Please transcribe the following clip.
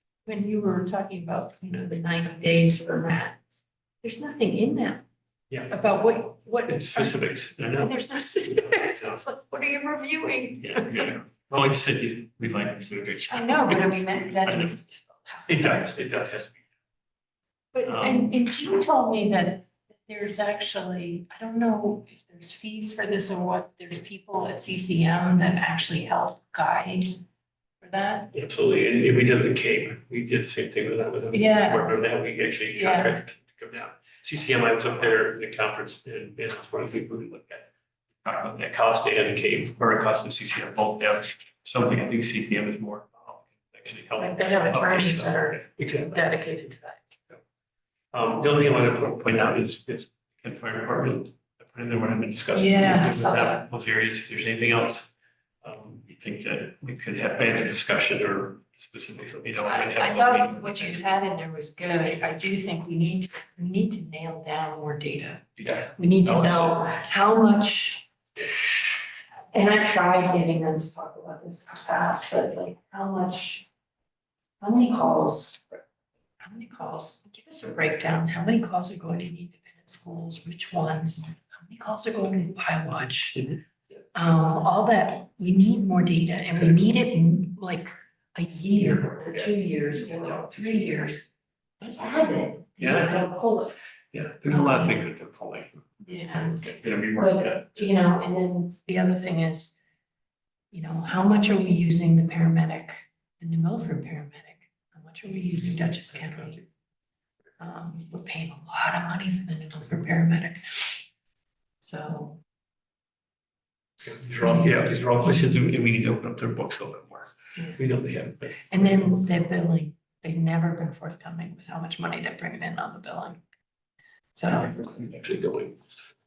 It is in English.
when you were talking about, you know, the ninety days for that, there's nothing in that. Yeah. About what, what. It's specifics, I know. There's no specifics. It's like, what are you reviewing? Yeah, yeah. Well, like you said, you, we like to do a good job. I know, but I mean, that, I that know. needs to be spelled out. It does, Um, it does, yes. But, and, and Jim told me that there's actually, I don't know if there's fees for this or what, there's people at CCM that actually help guide for that. Absolutely, and and we did it in Cape, we did the same thing with that, with them. Yeah. Remember that, we actually Yeah. contracted to come down. CCMI was up there in the conference and and that's one of the things we looked at. Talked about that cost and Cape, or cost and CCM both have something, I think CCM is more involved, actually helping. Like they have attorneys that are Exactly. dedicated to that. Um, the only thing I want to po- point out is, is Kent Fire Department, I put in there what I've been discussing. Yeah, I with saw that, that. Those areas, if there's anything else, um, you think that we could have had a discussion or specifically, you know. I, we could have I a thought meeting. what you had in there was good. I do think we need, to we need to nail down more data. Yeah, We need to Oh, I see. know how much. And I tried getting them to talk about this in the past, but like, how much? How many calls? How many calls? Give us a breakdown. How many calls are going to the independent schools? Which ones? How many calls are going to iWatch? Mhm. Um, all that, we need more data and we need it in like a year, or two years, or three years. They have it. They just don't pull it. yeah, there's a lot of things that they're pulling, Yeah. gonna be more, yeah. But, you know, and then the other thing is, you know, how much are we using the paramedic, the New Milford paramedic? How much are we using Dutchess County? Um, we're paying a lot of money for the New Milford paramedic. So, These are all, yeah, these are all questions, and we need to open up their books a little bit more. We know they have, but and then they're billing, they've never been forthcoming with how much money they're bringing in on the billing. So, actually going.